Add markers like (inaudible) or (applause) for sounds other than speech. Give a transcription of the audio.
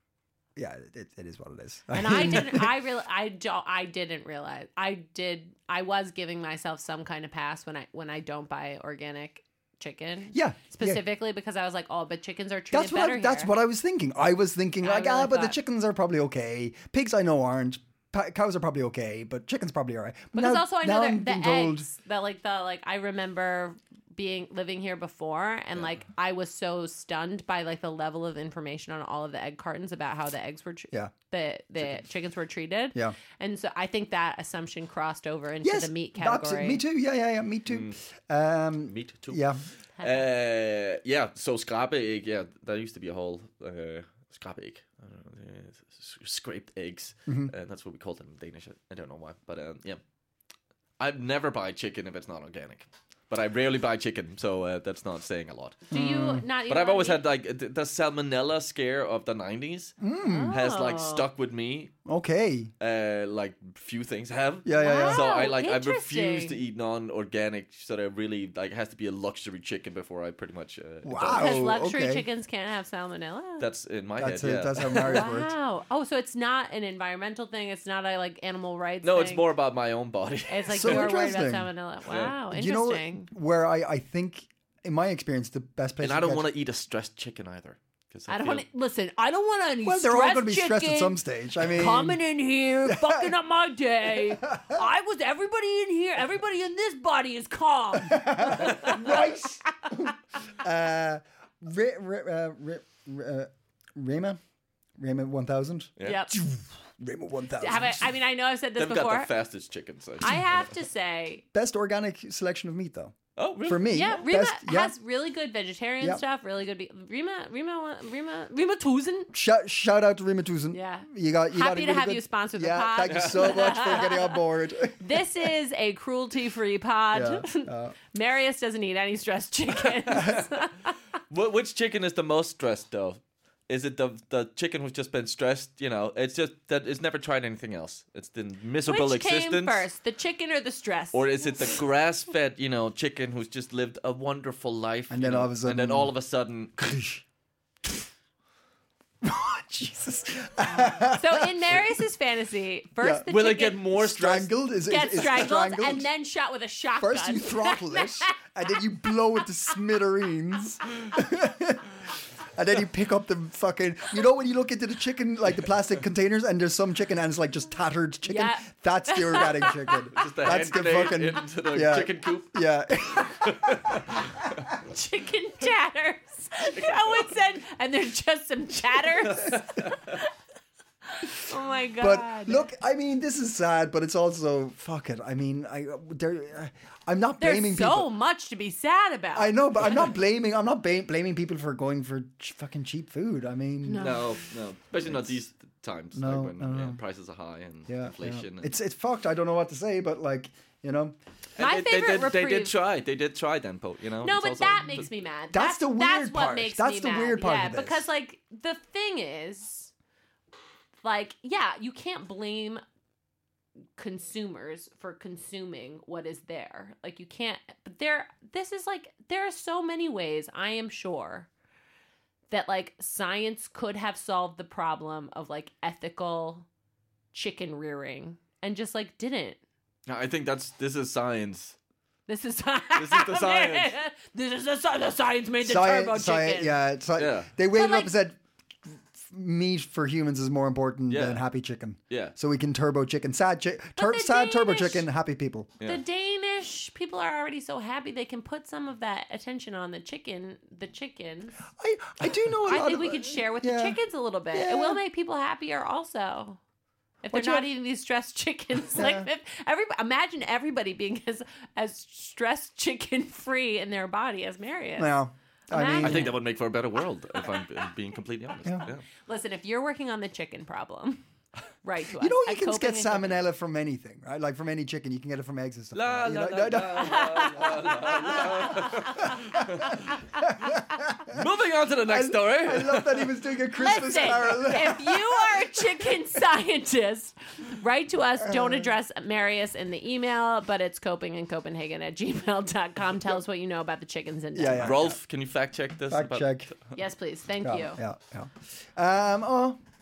yeah it, it is what it is And (laughs) I didn't. I real. I don't. I didn't realize. I did. I was giving myself some kind of pass when I when I don't buy organic chicken. Yeah, yeah. Specifically because I was like, oh, but chickens are treated that's what better I, that's here. what i was thinking i was thinking like really ah but the thought- chickens are probably okay pigs i know aren't Pa- cows are probably okay but chickens probably all right Because Now- also I now know I'm that the being told- eggs, that like the like I remember being living here before and like I was so stunned by like the level of information on all of the egg cartons about how the eggs were tre- Yeah. the the chickens. were treated. Yeah. And so I think that assumption crossed over into the meat category. absolutely. me too yeah yeah yeah me too Hmm. um Meat too. yeah Uh, yeah. So scrappeæg. Yeah. There used to be a whole uh, scrappeæg. I don't know, uh, s- s- Scraped eggs. Mm-hmm. Uh, that's what we call them in Danish. I- I don't know why, but um, yeah. I've never buy chicken if it's not organic, but I rarely buy chicken, so uh, that's not saying a lot. Do you not Mm. But I've Mm. always had like th- the salmonella scare of the 90s has like Oh. stuck with me Okay. uh, like few things have. Yeah, yeah, yeah. So Wow, I like I refuse to interesting. eat non-organic. So that I really like it has to be a luxury chicken before I pretty much. Uh, indulge. Wow. Because Oh, luxury okay. chickens can't have salmonella. That's in my That's, head. it. yeah. (laughs) that's how (laughs) marriage works. wow. Oh, so it's not an environmental thing. It's not a like animal rights. no, it's thing. more about my own body. It's like So you are worried about interesting. salmonella. Wow, You know interesting. where I, I think, in my experience, the best place. (laughs) and I don't want to eat a stressed chicken either. 'cause I don't feel- want to listen. I don't want any. Well, they're all stressed going to be stressed at chicken some stage. I mean, Coming in here, fucking up my day. I was everybody in here. Everybody in this body is (laughs) calm. (laughs) right? (laughs) uh, Re- Re- uh, Re- Re- uh, Rema, Rema one thousand, Yep. Rema one thousand. Have I, I mean, I know I've said this They've before. got the fastest chicken. So. I have to say, Best organic selection of meat, though, (laughs) oh, really? for me. yeah, Rima best, yeah. has really good vegetarian Yeah. stuff. Really good. Be- Rima, Rima, Rima, Rima Tusen. Shout, shout out to Rima Tusen. Yeah. you got. You got Happy a to really have good- you sponsor the yeah, pod. thank you (laughs) so much for getting on board. (laughs) This is a cruelty-free pod. Yeah, (laughs) uh, Marius doesn't eat any (laughs) stressed chickens. Wh- which chicken is the most stressed though? Is it the the chicken who's just been stressed? You know, it's just that it's never tried anything else. It's the miserable Which existence. came first, the chicken or the stress? Or is it the grass-fed, you know, chicken who's just lived a wonderful life, And you then know, all of a and then sudden- all of a sudden, (laughs) Oh, (laughs) Jesus, (laughs) so in Marius's fantasy, first Yeah. the will it get chicken more stressed? strangled is, is, gets is strangled, strangled and then shot with a shotgun. First you (laughs) throttle it, and then you blow it to smithereens. (laughs) and then you pick up the fucking you know when you look into the chicken like the (laughs) plastic containers and there's some chicken and it's like just tattered chicken. Yeah. That's the organic (laughs) chicken. Just a That's hand the grenade fucking into the yeah. chicken coop. Yeah. chicken tatters. Owen said, and there's just some tatters. (laughs) oh my god! But look, I mean this is sad, but it's also fuck it. I mean I there uh, I'm not there's blaming so people. much to be sad about. I know, but I'm (laughs) not blaming I'm not ba- blaming people for going for ch- fucking cheap food. I mean No, no, especially not these times No, like when no, yeah, no. prices are high and Yeah, inflation. yeah. and- It's it's fucked. I don't know what to say, but like you know, and My they, they favorite did, they did reprieve- try. They did try then, Pope. You know. No, It's but also- that makes me mad. That's the That's weird what part. makes That's me the mad. weird part Yeah, of this. because like the thing is, like yeah, you can't blame consumers for consuming what is there. Like you can't. But there, this is like there are so many ways. I am sure that like science could have solved the problem of like ethical chicken rearing and just like didn't. No, I think that's this is science. This is (laughs) is the science. this is the, sci- the science made the sci- turbo sci- chicken. yeah, it's like- Yeah. They waited like- up and said, "Meat for humans is more important Yeah. than happy chicken." Yeah. So we can turbo chicken, sad chi- tur- the sad turbo Danish- chicken, happy people. Yeah. The Danish people are already so happy they can put some of that attention on the chicken. The chickens. I I do know. a I lot think of- we could share with yeah. the chickens a little bit. Yeah. It will make people happier also. If they're What you- not eating these stressed (laughs) chickens, like if everybody, imagine everybody being as as stressed chicken free in their body as Marius. Now, I Imagine. mean, I think that would make for a better world, if I'm being completely honest. Yeah. Yeah. Listen, if you're working on the chicken problem, right to us. you know, you at can get coping and- salmonella from anything, right? Like from any chicken, you can get it from eggs and stuff. La, like la, that. la, You know- no, no. la, la, la, la. Moving on to the next story. I love that he was doing a Christmas Listen, carol. if you are a (laughs) chicken scientist, write to us. Uh. Don't address Marius in the email, but it's coping in Copenhagen at gmail.com. Tell us what you know about the chickens in Denmark. yeah. Rolf, can you fact check this? Fact about- check. Yes, please. Thank Yeah, you. Yeah. yeah, yeah. Um, oh,